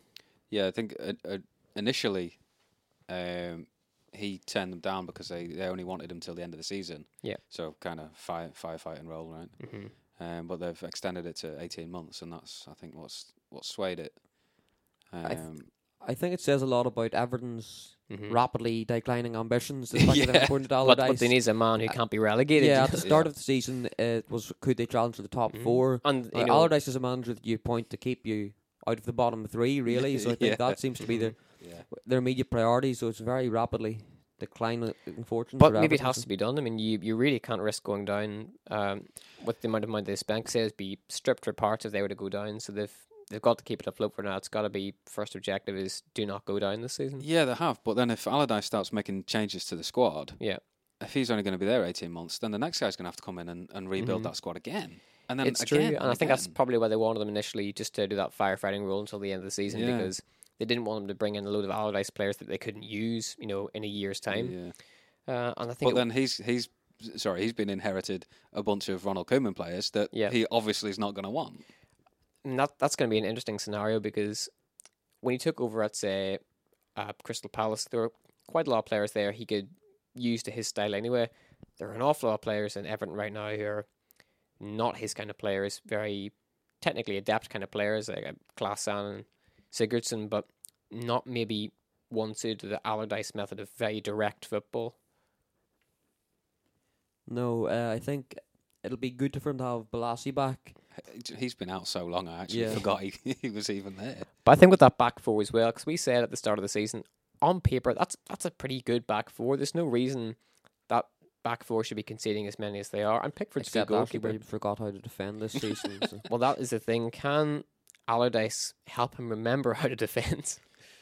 Yeah, I think uh, uh, initially um, he turned them down because they, they only wanted him till the end of the season. Yeah. So kind of fire firefighting role, right? Mm-hmm. Um, but they've extended it to eighteen months, and that's I think what's what swayed it. Um, I th- I think it says a lot about Everton's Mhm. rapidly declining ambitions. The fact that Yeah. they've appointed But what Allardyce. they need is a man who can't be relegated. yeah, at the start Yeah. of the season, uh, it was could they challenge for the top Mhm. four? and Uh, you know, Allardyce is a manager that you point to keep you out of the bottom three, really. So I think Yeah. that seems to be their yeah. their immediate priority. So it's very rapidly declining, unfortunately. But maybe it has to be done. I mean, you, you really can't risk going down um, with the amount of money they spent. Say it'd be stripped apart if they were to go down. So they've they've got to keep it afloat for now. It's got to be first objective is do not go down this season. Yeah, they have. But then if Allardyce starts making changes to the squad, Yeah. if he's only going to be there 18 months, then the next guy's going to have to come in and, and rebuild Mhm. that squad again. And then it's again, true, and I think that's again. probably why they wanted them initially, just to do that firefighting role until the end of the season, Yeah. because they didn't want them to bring in a load of Allardyce players that they couldn't use, you know, in a year's time. Yeah. Uh, and I think, But it- then he's he's sorry, he's been inherited a bunch of Ronald Koeman players that Yeah. he obviously is not going to want. and that that's going to be an interesting scenario because when he took over at say uh, Crystal Palace, there were quite a lot of players there he could use to his style anyway. There are an awful lot of players in Everton right now who are not his kind of players, very technically adept kind of players like uh, Klassan and Sigurdsson, but not maybe one suited to the Allardyce method of very direct football. No, uh, I think it'll be good for him to have Balassi back. He's been out so long, I actually Yeah. forgot he, he was even there. But I think with that back four as well, because we said at the start of the season, on paper, that's that's a pretty good back four. There's no reason that back four should be conceding as many as they are. And Pickford's good Except actually, goalkeeper. we forgot how to defend this season. so. Well, that is the thing. Can Allardyce help him remember how to defend?